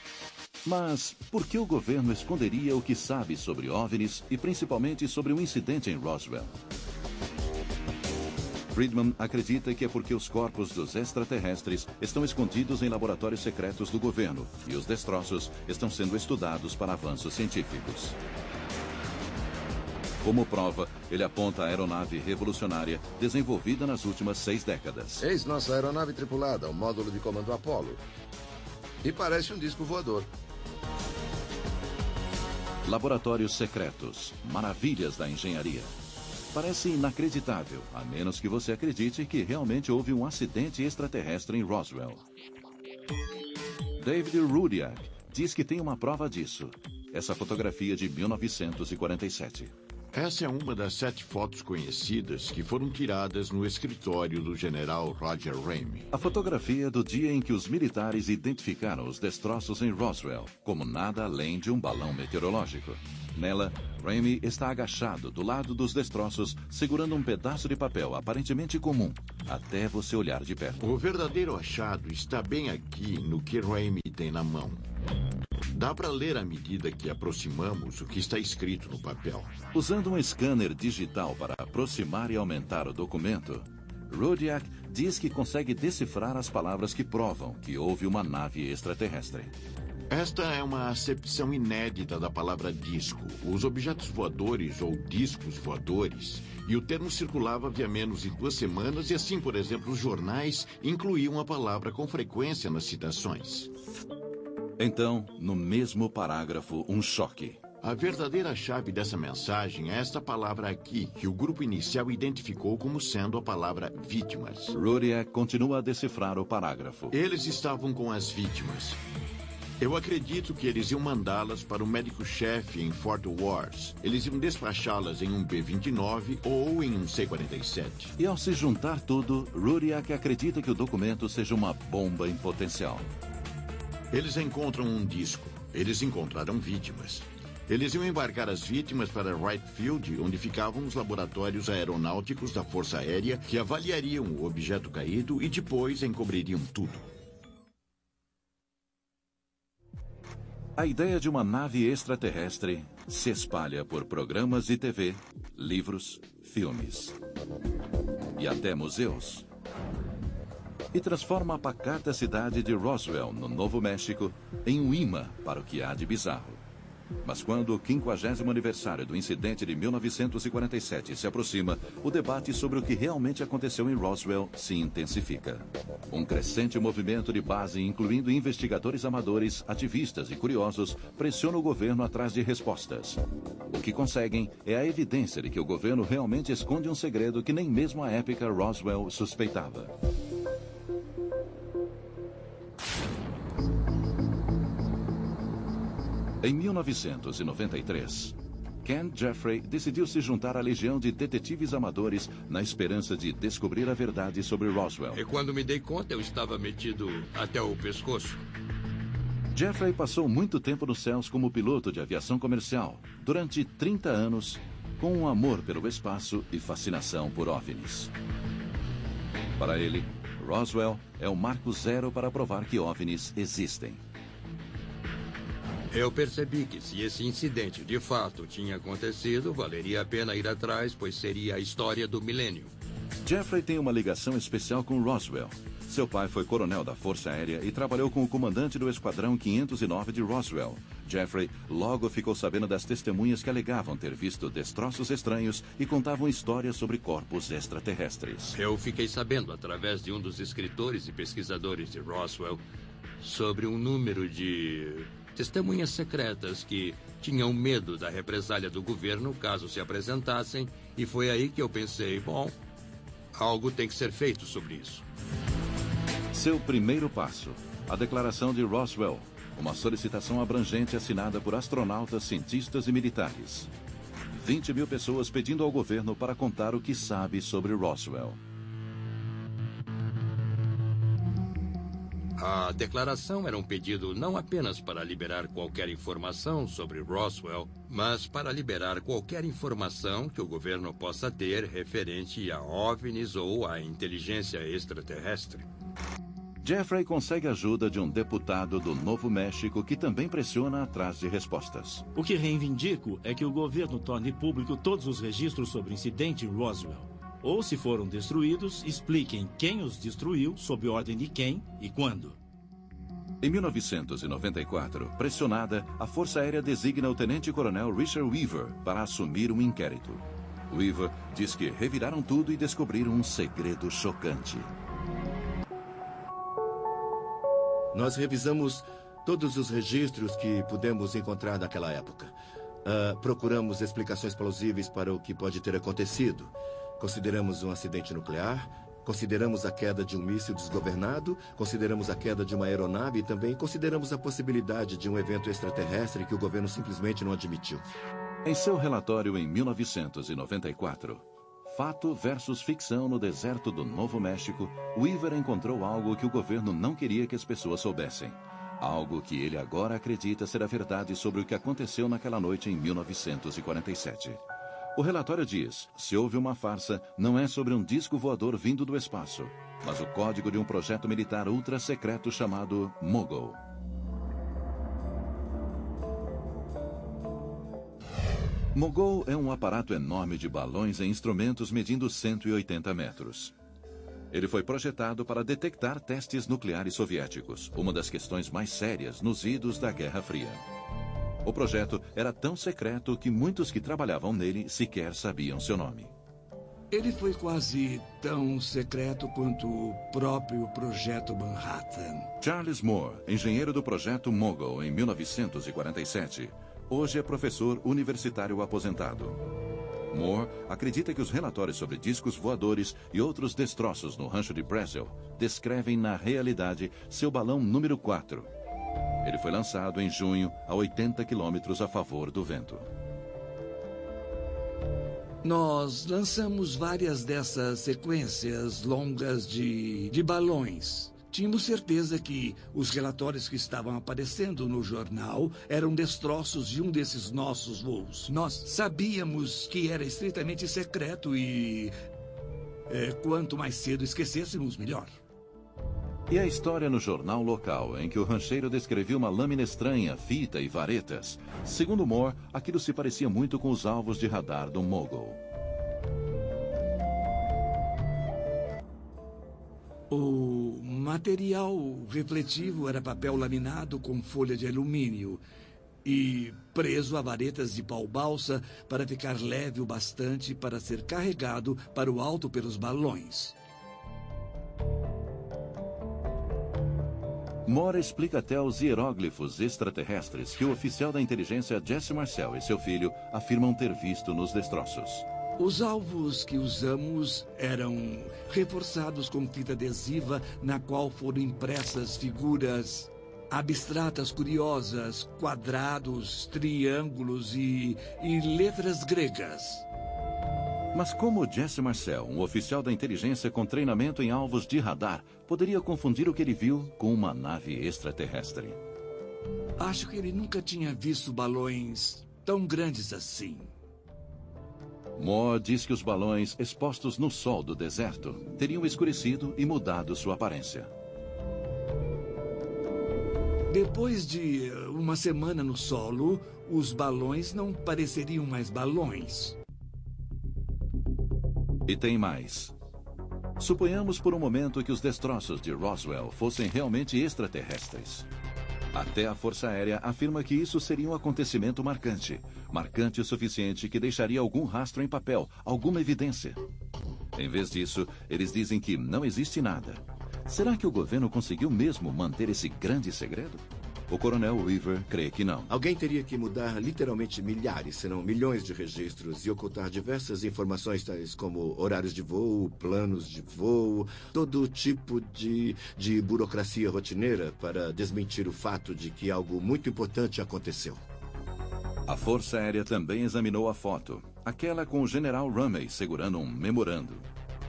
Mas por que o governo esconderia o que sabe sobre OVNIs e principalmente sobre o incidente em Roswell? Friedman acredita que é porque os corpos dos extraterrestres estão escondidos em laboratórios secretos do governo e os destroços estão sendo estudados para avanços científicos. Como prova, ele aponta a aeronave revolucionária desenvolvida nas últimas seis décadas. Eis nossa aeronave tripulada, o módulo de comando Apollo. E parece um disco voador. Laboratórios secretos, maravilhas da engenharia. Parece inacreditável, a menos que você acredite que realmente houve um acidente extraterrestre em Roswell. David Rudiak diz que tem uma prova disso. Essa fotografia de 1947. Essa é uma das sete fotos conhecidas que foram tiradas no escritório do general Roger Ramey. A fotografia do dia em que os militares identificaram os destroços em Roswell como nada além de um balão meteorológico. Nela, Ramey está agachado do lado dos destroços, segurando um pedaço de papel aparentemente comum, até você olhar de perto. O verdadeiro achado está bem aqui no que Ramey tem na mão. Dá para ler à medida que aproximamos o que está escrito no papel. Usando um scanner digital para aproximar e aumentar o documento, Rudiak diz que consegue decifrar as palavras que provam que houve uma nave extraterrestre. Esta é uma acepção inédita da palavra disco. Os objetos voadores ou discos voadores. E o termo circulava havia menos de duas semanas, e assim, por exemplo, os jornais incluíam a palavra com frequência nas citações. Então, no mesmo parágrafo, um choque. A verdadeira chave dessa mensagem é esta palavra aqui, que o grupo inicial identificou como sendo a palavra vítimas. Rudiak continua a decifrar o parágrafo. Eles estavam com as vítimas. Eu acredito que eles iam mandá-las para o médico-chefe em Fort Worth. Eles iam despachá-las em um B-29 ou em um C-47. E ao se juntar tudo, Rudiak acredita que o documento seja uma bomba em potencial. Eles encontram um disco. Eles encontraram vítimas. Eles iam embarcar as vítimas para Wright Field, onde ficavam os laboratórios aeronáuticos da Força Aérea, que avaliariam o objeto caído e depois encobririam tudo. A ideia de uma nave extraterrestre se espalha por programas de TV, livros, filmes e até museus e transforma a pacata cidade de Roswell, no Novo México, em um imã para o que há de bizarro. Mas quando o 50 aniversário do incidente de 1947 se aproxima, o debate sobre o que realmente aconteceu em Roswell se intensifica. Um crescente movimento de base, incluindo investigadores amadores, ativistas e curiosos, pressiona o governo atrás de respostas. O que conseguem é a evidência de que o governo realmente esconde um segredo que nem mesmo a épica Roswell suspeitava. Em 1993, Ken Jeffrey decidiu se juntar à legião de detetives amadores na esperança de descobrir a verdade sobre Roswell. E quando me dei conta, eu estava metido até o pescoço. Jeffrey passou muito tempo nos céus como piloto de aviação comercial, durante 30 anos, com um amor pelo espaço e fascinação por OVNIs. Para ele, Roswell é o marco zero para provar que OVNIs existem. Eu percebi que se esse incidente de fato tinha acontecido, valeria a pena ir atrás, pois seria a história do milênio. Jeffrey tem uma ligação especial com Roswell. Seu pai foi coronel da Força Aérea e trabalhou com o comandante do Esquadrão 509 de Roswell. Jeffrey logo ficou sabendo das testemunhas que alegavam ter visto destroços estranhos e contavam histórias sobre corpos extraterrestres. Eu fiquei sabendo, através de um dos escritores e pesquisadores de Roswell, sobre um número de testemunhas secretas que tinham medo da represália do governo caso se apresentassem, e foi aí que eu pensei: bom, algo tem que ser feito sobre isso. Seu primeiro passo: a Declaração de Roswell, uma solicitação abrangente assinada por astronautas, cientistas e militares. 20 mil pessoas pedindo ao governo para contar o que sabe sobre Roswell. A declaração era um pedido não apenas para liberar qualquer informação sobre Roswell, mas para liberar qualquer informação que o governo possa ter referente a OVNIs ou a inteligência extraterrestre. Jeffrey consegue a ajuda de um deputado do Novo México que também pressiona atrás de respostas. O que reivindico é que o governo torne público todos os registros sobre o incidente em Roswell. Ou, se foram destruídos, expliquem quem os destruiu, sob ordem de quem e quando. Em 1994, pressionada, a Força Aérea designa o Tenente-Coronel Richard Weaver para assumir um inquérito. Weaver diz que reviraram tudo e descobriram um segredo chocante. Nós revisamos todos os registros que pudemos encontrar naquela época. Uh, procuramos explicações plausíveis para o que pode ter acontecido. Consideramos um acidente nuclear, consideramos a queda de um míssil desgovernado, consideramos a queda de uma aeronave e também consideramos a possibilidade de um evento extraterrestre que o governo simplesmente não admitiu. Em seu relatório em 1994, Fato versus ficção no deserto do Novo México, Weaver encontrou algo que o governo não queria que as pessoas soubessem. Algo que ele agora acredita ser a verdade sobre o que aconteceu naquela noite em 1947. O relatório diz: se houve uma farsa, não é sobre um disco voador vindo do espaço, mas o código de um projeto militar ultra secreto chamado Mogul. Mogul é um aparato enorme de balões e instrumentos medindo 180 metros. Ele foi projetado para detectar testes nucleares soviéticos, uma das questões mais sérias nos idos da Guerra Fria. O projeto era tão secreto que muitos que trabalhavam nele sequer sabiam seu nome. Ele foi quase tão secreto quanto o próprio Projeto Manhattan. Charles Moore, engenheiro do Projeto Mogul em 1947, Hoje é professor universitário aposentado. Moore acredita que os relatórios sobre discos voadores e outros destroços no rancho de Brazil descrevem na realidade seu balão número 4. Ele foi lançado em junho a 80 quilômetros a favor do vento. Nós lançamos várias dessas sequências longas de, de balões. Tínhamos certeza que os relatórios que estavam aparecendo no jornal eram destroços de um desses nossos voos. Nós sabíamos que era estritamente secreto e. É, quanto mais cedo esquecêssemos, melhor. E a história no jornal local, em que o rancheiro descrevia uma lâmina estranha, fita e varetas. Segundo Moore, aquilo se parecia muito com os alvos de radar do Mogul. O material refletivo era papel laminado com folha de alumínio e preso a varetas de pau-balsa para ficar leve o bastante para ser carregado para o alto pelos balões. Mora explica até os hieróglifos extraterrestres que o oficial da inteligência Jesse Marcel e seu filho afirmam ter visto nos destroços. Os alvos que usamos eram reforçados com fita adesiva na qual foram impressas figuras abstratas curiosas, quadrados, triângulos e, e letras gregas. Mas como Jesse Marcel, um oficial da inteligência com treinamento em alvos de radar, poderia confundir o que ele viu com uma nave extraterrestre? Acho que ele nunca tinha visto balões tão grandes assim. Moore diz que os balões expostos no sol do deserto teriam escurecido e mudado sua aparência. Depois de uma semana no solo, os balões não pareceriam mais balões. E tem mais. Suponhamos por um momento que os destroços de Roswell fossem realmente extraterrestres. Até a Força Aérea afirma que isso seria um acontecimento marcante. Marcante o suficiente que deixaria algum rastro em papel, alguma evidência. Em vez disso, eles dizem que não existe nada. Será que o governo conseguiu mesmo manter esse grande segredo? O coronel Weaver crê que não. Alguém teria que mudar literalmente milhares, se não milhões de registros e ocultar diversas informações tais como horários de voo, planos de voo, todo tipo de, de burocracia rotineira para desmentir o fato de que algo muito importante aconteceu. A Força Aérea também examinou a foto, aquela com o general Rumey segurando um memorando.